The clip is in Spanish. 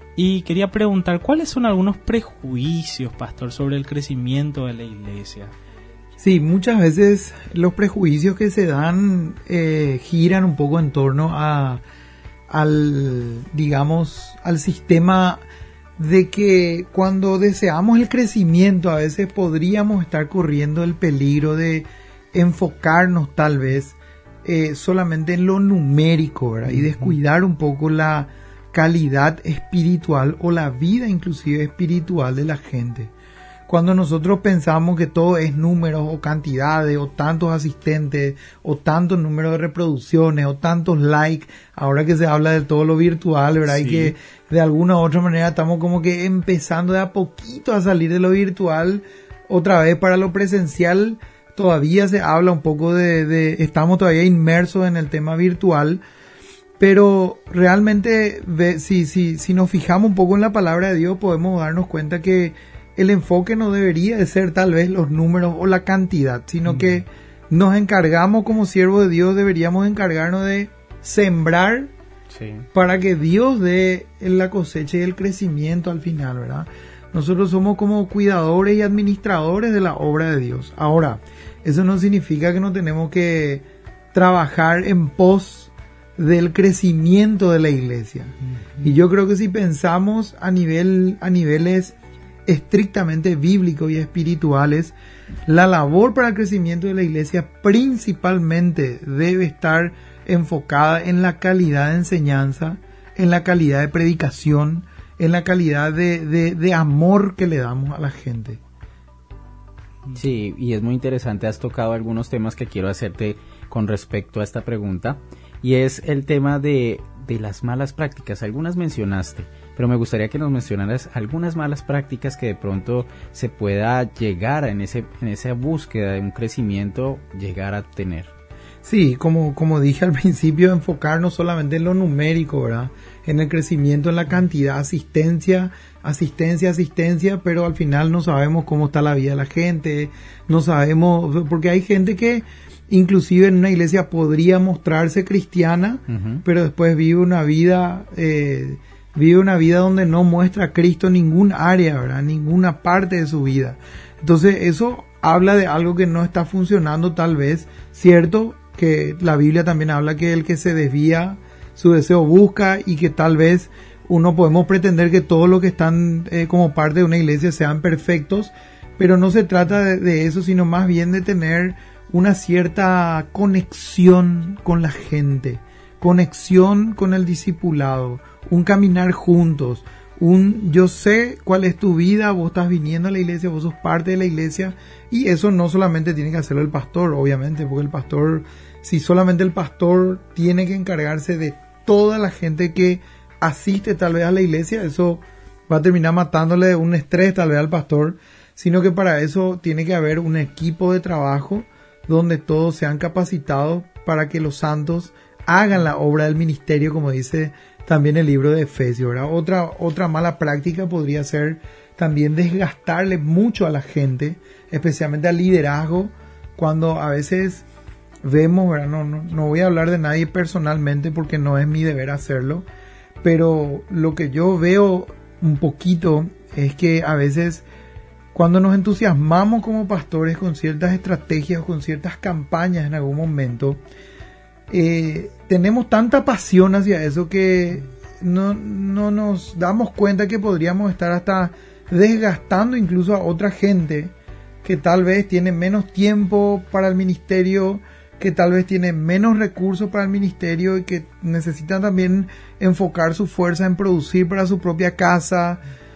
Y quería preguntar, ¿cuáles son algunos prejuicios, pastor, sobre el crecimiento de la iglesia? Sí, muchas veces los prejuicios que se dan eh, giran un poco en torno a, al, digamos, al sistema de que cuando deseamos el crecimiento a veces podríamos estar corriendo el peligro de enfocarnos tal vez eh, solamente en lo numérico y descuidar un poco la calidad espiritual o la vida inclusive espiritual de la gente. Cuando nosotros pensamos que todo es números o cantidades o tantos asistentes o tantos números de reproducciones o tantos likes, ahora que se habla de todo lo virtual, ¿verdad? Y que de alguna u otra manera estamos como que empezando de a poquito a salir de lo virtual otra vez para lo presencial todavía se habla un poco de, estamos todavía inmersos en el tema virtual, pero realmente si, si, si nos fijamos un poco en la palabra de Dios podemos darnos cuenta que el enfoque no debería de ser tal vez los números o la cantidad, sino que nos encargamos como siervos de Dios, deberíamos encargarnos de sembrar para que Dios dé la cosecha y el crecimiento al final, ¿verdad? Nosotros somos como cuidadores y administradores de la obra de Dios. Ahora, eso no significa que no tenemos que trabajar en pos del crecimiento de la iglesia. Y yo creo que si pensamos a nivel a niveles estrictamente bíblicos y espirituales, la labor para el crecimiento de la iglesia principalmente debe estar enfocada en la calidad de enseñanza, en la calidad de predicación, en la calidad de, de amor que le damos a la gente. Sí, y es muy interesante, has tocado algunos temas que quiero hacerte con respecto a esta pregunta, y es el tema de, de las malas prácticas. Algunas mencionaste, pero me gustaría que nos mencionaras algunas malas prácticas que de pronto se pueda llegar en, ese, en esa búsqueda de un crecimiento, llegar a tener. Sí, como, como dije al principio, enfocarnos solamente en lo numérico, ¿verdad? En el crecimiento, en la cantidad, asistencia, asistencia, asistencia, pero al final no sabemos cómo está la vida de la gente, no sabemos, porque hay gente que inclusive en una iglesia podría mostrarse cristiana, pero después vive una vida, eh, vive una vida donde no muestra a Cristo ningún área, ¿verdad? Ninguna parte de su vida. Entonces eso habla de algo que no está funcionando tal vez, cierto que la Biblia también habla que el que se desvía su deseo busca y que tal vez uno podemos pretender que todos los que están eh, como parte de una iglesia sean perfectos, pero no se trata de, eso, sino más bien de tener una cierta conexión con la gente, conexión con el discipulado, un caminar juntos, un yo sé cuál es tu vida, vos estás viniendo a la iglesia, vos sos parte de la iglesia y eso no solamente tiene que hacerlo el pastor, obviamente, porque el pastor, si solamente el pastor tiene que encargarse de toda la gente que asiste tal vez a la iglesia, eso va a terminar matándole un estrés tal vez al pastor, sino que para eso tiene que haber un equipo de trabajo donde todos sean capacitados para que los santos hagan la obra del ministerio, como dice también el libro de Efesios. Otra, otra mala práctica podría ser también desgastarle mucho a la gente, especialmente al liderazgo, cuando a veces vemos, No, no, no voy a hablar de nadie personalmente porque no es mi deber hacerlo, pero lo que yo veo un poquito es que a veces cuando nos entusiasmamos como pastores con ciertas estrategias con ciertas campañas en algún momento, eh, tenemos tanta pasión hacia eso que no, no nos damos cuenta que podríamos estar hasta desgastando incluso a otra gente que tal vez tiene menos tiempo para el ministerio, que tal vez tiene menos recursos para el ministerio y que necesitan también enfocar su fuerza en producir para su propia casa